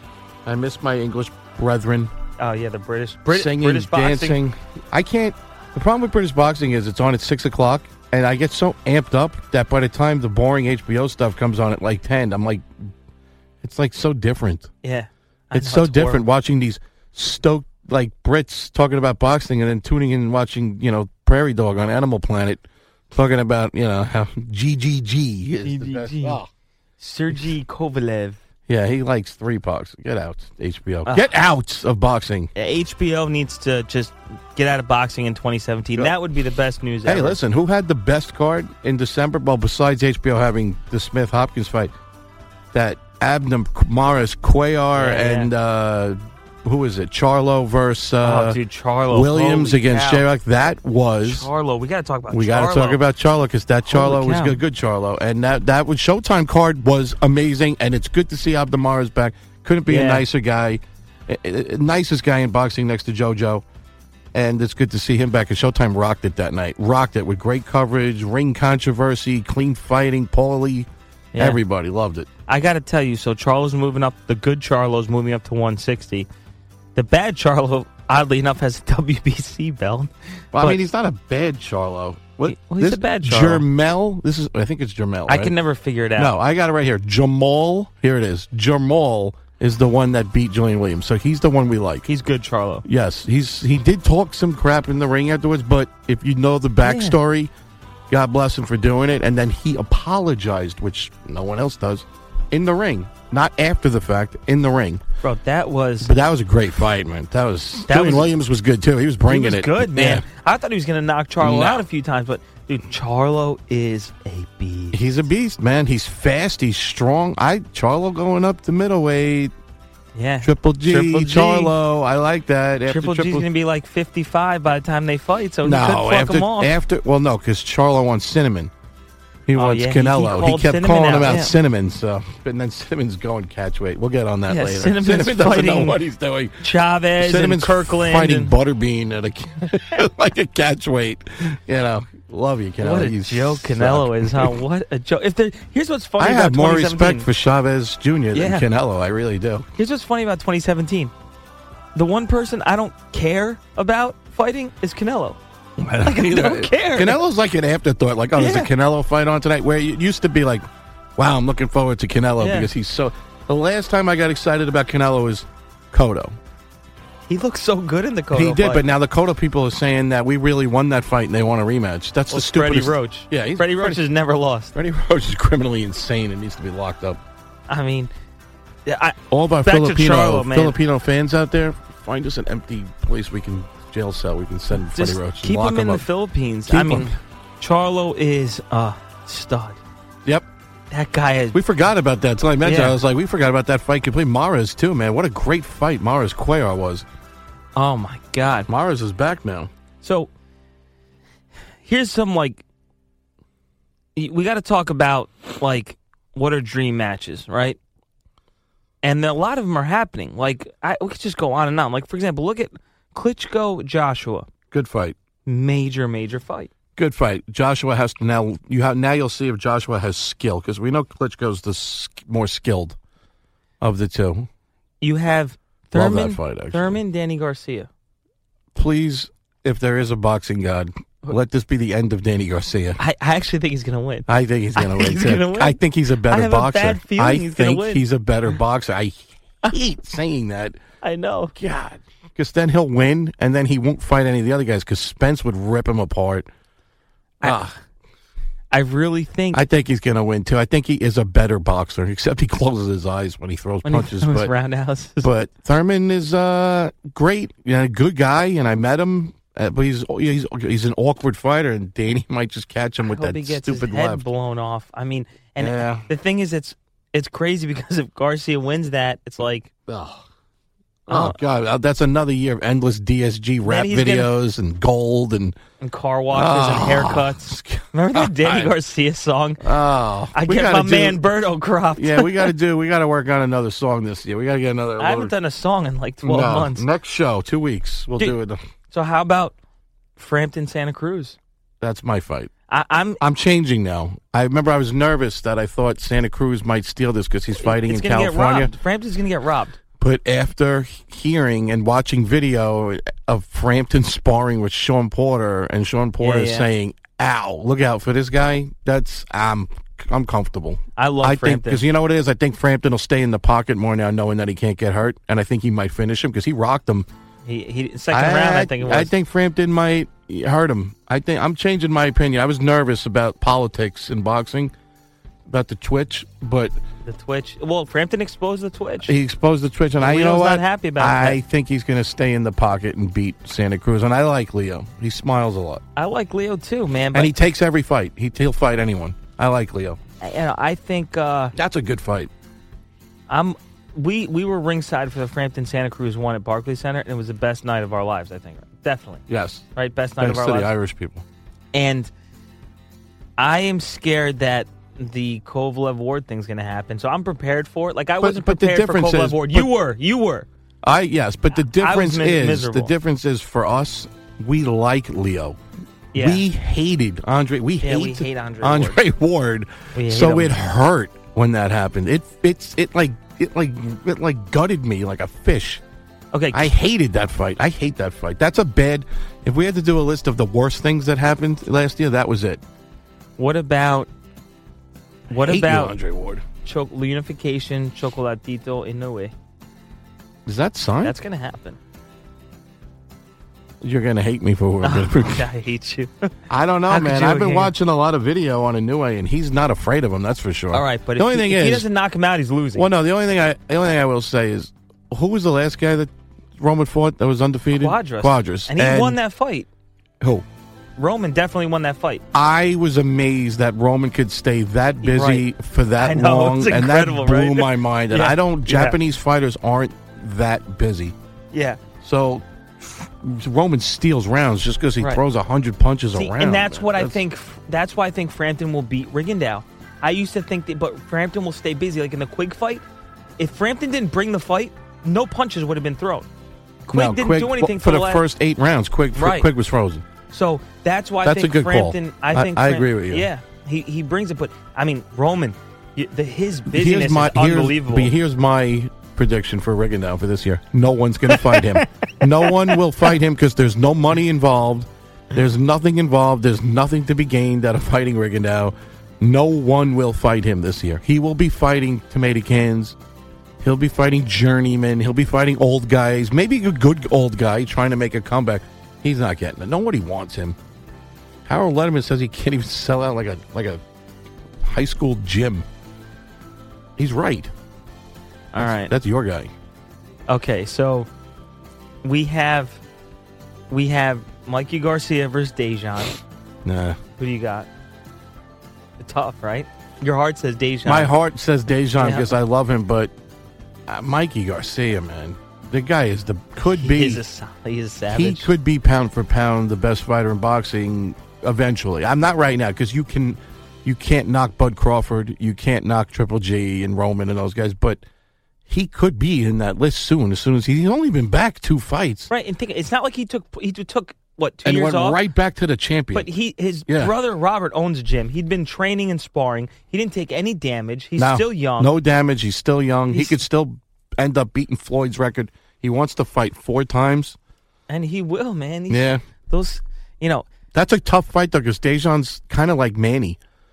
I miss my English brethren Oh yeah, the British, Brit- singing, British boxing. dancing. I can't. The problem with British boxing is it's on at six o'clock, and I get so amped up that by the time the boring HBO stuff comes on at like ten, I'm like, it's like so different. Yeah, I It's know, so different horrible. watching these stoked like Brits talking about boxing and then tuning in and watching, you know, Prairie Dog on Animal Planet talking about, you know, how GGG is the best. GGG. Oh. Sergey Kovalev. Yeah, he likes three bucks. Get out, HBO. Ugh. Get out of boxing. Yeah, HBO needs to just get out of boxing in 2017. That would be the best news Hey, ever. listen, who had the best card in December? Well, besides HBO having the Smith Hopkins fight, that Abner Morris, Yeah, Cuellar, yeah. and uh, who is it? Charlo versus uh, oh, dude, Charlo Williams Holy against cow. Sherrock. That was. Charlo, we got to talk about. We got Charlo. to talk about Charlo because that Charlo Holy was cow. good, good Charlo, and that that was Showtime card was amazing, and it's good to see Abdamara's back. Couldn't be a Yeah. nicer guy, a- a- a- nicest guy in boxing next to JoJo, and it's good to see him back. And Showtime rocked it that night, rocked it with great coverage, ring controversy, clean fighting, Paulie, Yeah. everybody loved it. I got to tell you, so Charlo's moving up. The good Charlo's moving up to 160. The bad Charlo, oddly enough, has a WBC belt. Well, I But mean, he's not a bad Charlo. What? He- well, he's this- a bad Charlo. Jermel. This is, I think it's Jermel. I right? can never figure it out. No, I got it right here. Jamal, here it is. Jamal is the one that beat Julian Williams, so he's the one we like. he's good Charlo. Yes, he's he did talk some crap in the ring afterwards, but if you know the backstory, God bless him for doing it. And then he apologized, which no one else does, in the ring, not after the fact, in the ring. Bro, that was But that was a great fight, man. That was That Julian was- Williams was good too. He was bringing he was it. good, man. Yeah. I thought he was going to knock Charlo No. out a few times, but dude, Charlo is a beast. He's a beast, man. He's fast. He's strong. I Charlo going up to middleweight. Yeah, Triple G, Triple G. Charlo. I like that. After Triple G's going to be like 55 by the time they fight, so he could no, fuck after, him off. after well, no, because Charlo wants Cinnamon. He Oh, wants yeah, he- he Canelo. He, called kept Cinnamon calling out, him out yeah. Cinnamon. So, and then Cinnamon's going catch weight. We'll get on that Yeah, later. Cinnamon's Cinnamon doesn't know fighting what he's doing. Chavez Cinnamon's and Kirkland. fighting and- Butterbean at a like a catch weight. You know, love you, Canelo. what a you joke suck. Canelo is, huh? What a joke. If there, here's what's funny I about have more 2017. respect for Chavez Jr. than Yeah. Canelo. I really do. Here's what's funny about 2017. The one person I don't care about fighting is Canelo. I don't, don't care. Canelo's like an afterthought. Like, oh, there's Yeah. a Canelo fight on tonight. Where it used to be like, wow, I'm looking forward to Canelo Yeah. because he's so. The last time I got excited about Canelo was Cotto. He looks so good in the Cotto he did, fight. but now the Cotto people are saying that we really won that fight and they want a rematch. That's Well, the stupidest. Freddie Roach. Yeah, he's Freddie Roach has never lost. Freddie Roach is criminally insane and needs to be locked up. I mean, yeah, I, All of our Back to Filipino Charlo, man. Filipino fans out there, find us an empty place we can jail cell. We can send Freddie just Roach. and keep lock him in up. the Philippines. Keep I mean, him. Charlo is a stud. Yep. That guy is. We forgot about that until I mentioned. Yeah. I was like, we forgot about that fight completely. Mara's too, man. What a great fight Mara's Cuellar was. Oh my god. Mara's is back now. So here's some like y- we got to talk about like what are dream matches, right? And a lot of them are happening. Like I we could just go on and on. Like for example, look at Klitschko Joshua, Good fight. major major fight. Good fight. Joshua has to now. You have now. You'll see if Joshua has skill because we know Klitschko's the sk- more skilled of the two. You have Love that Thurman, fight, actually. Thurman, Danny Garcia. Please, if there is a boxing god, let this be the end of Danny Garcia. I, I actually think he's gonna win. I think he's I going to think win. he's too. gonna win. I think he's a better I have a boxer. bad feeling I he's gonna think win. he's a better boxer. I hate saying that. I know. God. Because then he'll win, and then he won't fight any of the other guys because Spence would rip him apart. I- Ah, I really think I, think he's going to win, too. I think he is a better boxer, except he closes his eyes when he throws when punches. he comes but, roundhouse. but Thurman is uh, great, you know, good guy, and I met him. Uh, but he's he's he's an awkward fighter, and Danny might just catch him with I hope that he gets stupid his head left. blown off. I mean, and Yeah. Uh. the thing is, it's it's crazy because if Garcia wins that, it's like Ugh. Oh God, uh, that's another year of endless DSG rap he's gonna- videos and gold and and car washes and haircuts. Remember that Danny Garcia song? oh, I Ah. we get my gotta do- man Berto cropped. Yeah, we got to do. We got to work on another song this year. We got to get another. I haven't loaded- done a song in like 12 No, months. Next show, two weeks, we'll Dude. do it. So how about Frampton, Santa Cruz? That's my fight. I, I'm. I'm changing now. I remember I was nervous that I thought Santa Cruz might steal this because he's fighting it's in gonna get California. robbed. Frampton's gonna get robbed. But after hearing and watching video of Frampton sparring with Sean Porter and Sean Porter yeah. saying, "Ow, look out for this guy," that's I'm I'm comfortable. I love I think Frampton. because you know what it is. I think Frampton will stay in the pocket more now, knowing that he can't get hurt, and I think he might finish him because he rocked him. He, he second round. I think it was. I think Frampton might hurt him. I think I'm changing my opinion. I was nervous about politics in boxing, about the twitch, but the Twitch. Well, Frampton exposed the Twitch. he exposed the twitch, and I you Leo's know what? not happy about I that. think he's going to stay in the pocket and beat Santa Cruz, and I like Leo. He smiles a lot, I like Leo too, man. But and he takes every fight. He, he'll fight anyone. I like Leo. you know, I think uh, That's a good fight. I'm. We we were ringside for the Frampton Santa Cruz one at Barclays Center, and it was the best night of our lives. I think definitely Yes, right, best night thanks of to our lives. the Irish people. And I am scared that the Kovalev Ward thing's going to happen. So I'm prepared for it. Like I wasn't but the prepared for difference Kovalev is- Ward. but- you were. You were. I yes, but the difference mis- is miserable. the difference is for us. We like Leo. Yeah. We hated Andre. We Yeah, hate, we hate Andre Ward. We hate so him. it hurt when that happened. It it's it like it like it like gutted me like a fish. okay. I hated that fight. I hate that fight. That's a bad. If we had to do a list of the worst things that happened last year, that was it. what about what Hate you, about Andre Ward? cho- unification Chocolatito Inoue? Is that sign? That's going to happen. You're gonna hate me for. it. I hate you. I don't know, How could man. you I've been hate him? watching a lot of video on Inoue, and he's not afraid of him. That's for sure. All right, but the if, only he, thing if is, he doesn't knock him out, he's losing. Well, no, the only thing I the only thing I will say is, who was the last guy that Roman fought that was undefeated? Quadras. Quadras, And he won that fight. Who? Roman definitely won that fight. I was amazed that Roman could stay that busy for I that know, long, it's and that blew incredible, right? my mind. And Yeah, I don't. yeah. Japanese fighters aren't that busy, Yeah. so Roman steals rounds just because he Right. throws throws hundred punches See, around. and that's man. what I think. That's why I think Frampton will beat Rigondeaux. I used to think that, but Frampton will stay busy. Like in the Quig fight, if Frampton didn't bring the fight, no punches would have been thrown. Quig No, didn't Quigg- do anything for, the, last- first eight rounds. Quick, Right. quick was frozen. So that's why That's I a think good call. Frampton. I- I think I Fram- agree with you. Yeah, he he brings it, but I mean Roman, y- the, his busyness Here's my is here's, unbelievable. but here's my prediction for Rigondeaux for this year. No one's going to fight him. no one will fight him because there's no money involved. There's nothing involved. There's nothing to be gained out of fighting Rigondeaux. No one will fight him this year. He will be fighting tomato cans. He'll be fighting journeymen. He'll be fighting old guys. Maybe a good old guy trying to make a comeback. He's not getting it. Nobody wants him. Harold Letterman says he can't even sell out like a like a high school gym. He's right. All right. That's your guy. Okay, so we have we have Mikey Garcia versus Dejan. Nah. Who do you got? Tough, right? Your heart says Dejan. My heart says Dejan Yeah. because I love him, but uh, Mikey Garcia, man, the guy is the could be He's a sa- he's a he savage. could be pound for pound the best fighter in boxing eventually. I'm not right now because you can you can't knock Bud Crawford, you can't knock Triple G and Roman and those guys, but he could be in that list soon. As soon as he's only been back two fights right, and think it's not like he took he took what two and years went off. right back to the champion. but he his Yeah. brother Robert owns a gym. He'd been training and sparring. He didn't take any damage. He's No, still young. No damage. He's still young. he He's- could still end up beating Floyd's record. He wants to fight four times. and he will, man. He's- Yeah. those you know That's a tough fight though, because Dejan's kind of like Manny.